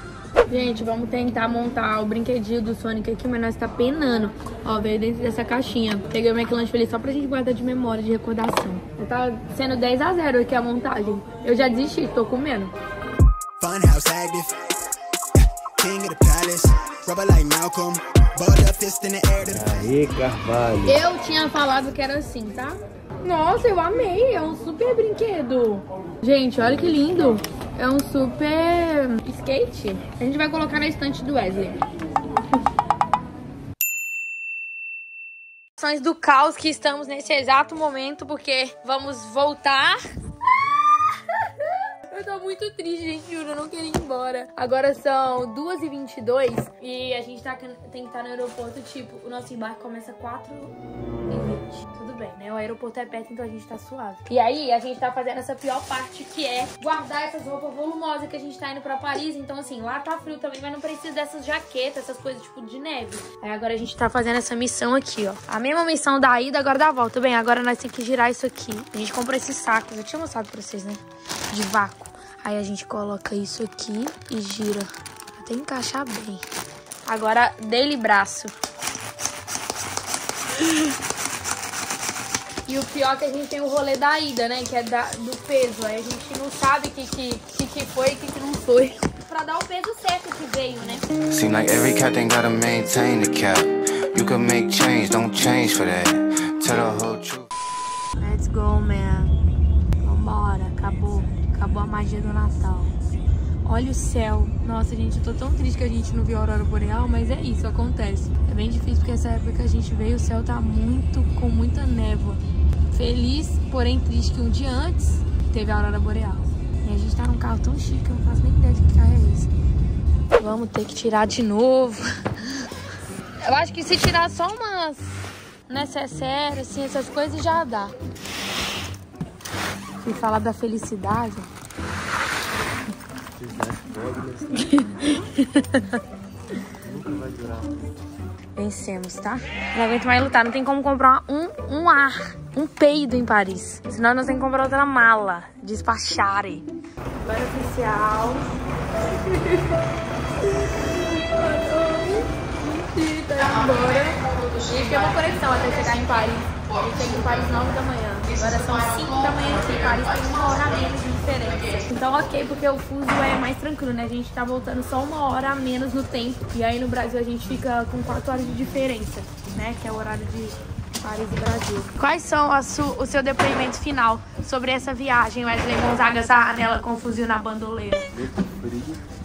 Gente, vamos tentar montar o brinquedinho do Sonic aqui, mas nós tá penando. Ó, veio dentro dessa caixinha. Peguei o McLanche Feliz só pra gente guardar de memória, de recordação. Tá sendo 10 a 0 aqui a montagem. Eu já desisti, tô comendo. Funhouse active. King of the palace. Rubber like Malcolm. Up fist in the air to the Aê, Carvalho. Eu tinha falado que era assim, tá? Nossa, eu amei. É um super brinquedo. Gente, olha que lindo. É um super skate. A gente vai colocar na estante do Wesley. Do caos que estamos nesse exato momento, porque vamos voltar. Eu tô muito triste, gente, juro, eu não queria ir embora. Agora são 2h22 e a gente tá, tem que estar no aeroporto, tipo, o nosso embarque começa 4 20. Tudo bem, né? O aeroporto é perto, então a gente tá suave. E aí, a gente tá fazendo essa pior parte, que é guardar essas roupas volumosas que a gente tá indo pra Paris. Então, assim, lá tá frio também, mas não precisa dessas jaquetas, essas coisas, tipo, de neve. Aí agora a gente tá fazendo essa missão aqui, ó. A mesma missão da ida, agora da volta. Bem, agora nós temos que girar isso aqui. A gente comprou esses sacos, eu tinha mostrado pra vocês, né? De vácuo. Aí a gente coloca isso aqui e gira. Até encaixar bem. Agora, dele braço. E o pior é que a gente tem o rolê da ida, né? Que é da, do peso. Aí a gente não sabe o que, que, que, que foi e o que, que não foi. Pra dar o peso certo que veio, né? Seem like every captain gotta maintain the cap. You can make change, don't change for that. Tell the whole truth. Let's go, man. Vambora, acabou. Acabou a magia do Natal. Olha o céu. Nossa, gente, eu tô tão triste que a gente não viu a aurora boreal, mas é isso, acontece. É bem difícil porque essa época que a gente veio, o céu tá muito, com muita névoa. Feliz, porém triste que um dia antes teve a aurora boreal. E a gente tá num carro tão chique, eu não faço nem ideia de que carro é esse. Vamos ter que tirar de novo. Eu acho que se tirar só umas necessárias, assim, essas coisas já dá. Fui falar da felicidade. Nunca vai durar. Vencemos, tá? Não aguento mais lutar. Não tem como comprar um, um ar, um peido em Paris. Senão nós temos que comprar outra mala. Despacharem. Agora oficial. Tá embora. Gente tem uma conexão até chegar em Paris. Gente chega em Paris 9 da manhã. Agora são 5 da manhã aqui. Paris tem uma hora a menos de diferença. Então, ok, porque o fuso é mais tranquilo, né? A gente tá voltando só uma hora a menos no tempo. E aí no Brasil a gente fica com 4 horas de diferença, né? Que é o horário de Paris e Brasil. Quais são a su- o seu depoimento final sobre essa viagem, Wesley Gonzaga, essa anela com fuzil na bandoleira? Muito frio.